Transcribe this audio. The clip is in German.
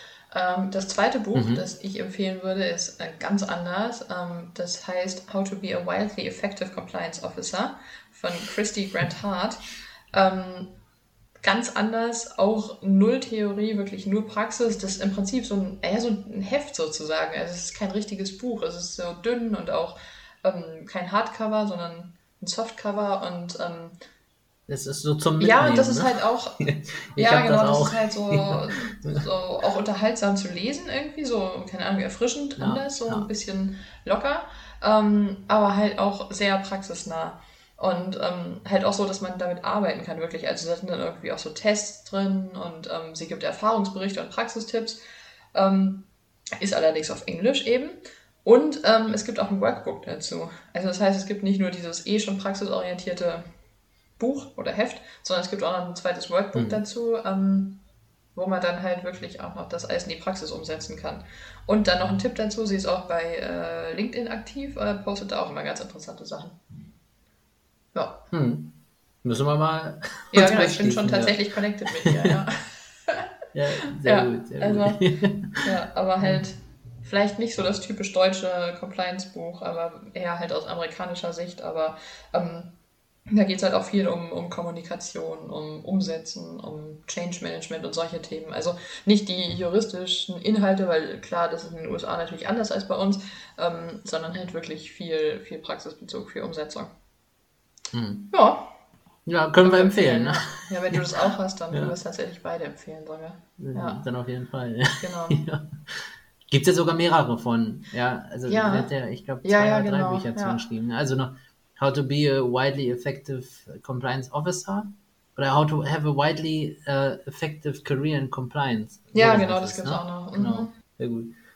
Ähm, das zweite Buch, mhm. das ich empfehlen würde, ist äh, ganz anders. Ähm, das heißt How to be a Wildly Effective Compliance Officer von Christy Grant Hart. Ähm, ganz anders, auch null Theorie, wirklich nur Praxis. Das ist im Prinzip so ein, eher so ein Heft sozusagen. Also es ist kein richtiges Buch. Es ist so dünn und auch ähm, kein Hardcover, sondern ein Softcover und ähm, das ist so zum Mitnehmen, Ja, und das ist ne? halt auch. ja, genau, das, das ist halt so, ja. so auch unterhaltsam zu lesen irgendwie, so, keine Ahnung, erfrischend ja, anders, so ja. ein bisschen locker, ähm, aber halt auch sehr praxisnah. Und ähm, halt auch so, dass man damit arbeiten kann, wirklich. Also da sind dann irgendwie auch so Tests drin und ähm, sie gibt Erfahrungsberichte und Praxistipps. Ähm, ist allerdings auf Englisch eben. Und ähm, es gibt auch ein Workbook dazu. Also das heißt, es gibt nicht nur dieses eh schon praxisorientierte Buch oder Heft, sondern es gibt auch noch ein zweites Workbook mhm. dazu, ähm, wo man dann halt wirklich auch noch das alles in die Praxis umsetzen kann. Und dann noch ein Tipp dazu, sie ist auch bei äh, LinkedIn aktiv, äh, postet da auch immer ganz interessante Sachen. Ja. Hm. Müssen wir mal. Ja, genau, ich bin schon tatsächlich ja. connected mit ihr, ja. ja, sehr ja, gut, sehr also, gut. ja, aber halt vielleicht nicht so das typisch deutsche Compliance-Buch, aber eher halt aus amerikanischer Sicht, aber ähm, da geht es halt auch viel um, um Kommunikation, um Umsetzen, um Change Management und solche Themen. Also nicht die juristischen Inhalte, weil klar, das ist in den USA natürlich anders als bei uns, ähm, sondern halt wirklich viel, viel Praxisbezug, viel Umsetzung. Hm. Ja. Ja, können wir empfehlen. Ne? Ja, wenn du das auch hast, dann ja. können wir es tatsächlich beide empfehlen sogar. Ja. Dann auf jeden Fall. Genau. ja. Gibt es ja sogar mehrere von. Ja, also ja. wird der, ich glaube, zwei ja, oder drei genau. Bücher zugeschrieben. Also noch How to be a widely effective compliance officer oder How to have a widely uh, effective career in compliance. Ja, so genau, das gibt es ne? auch noch. Genau, mhm. sehr gut.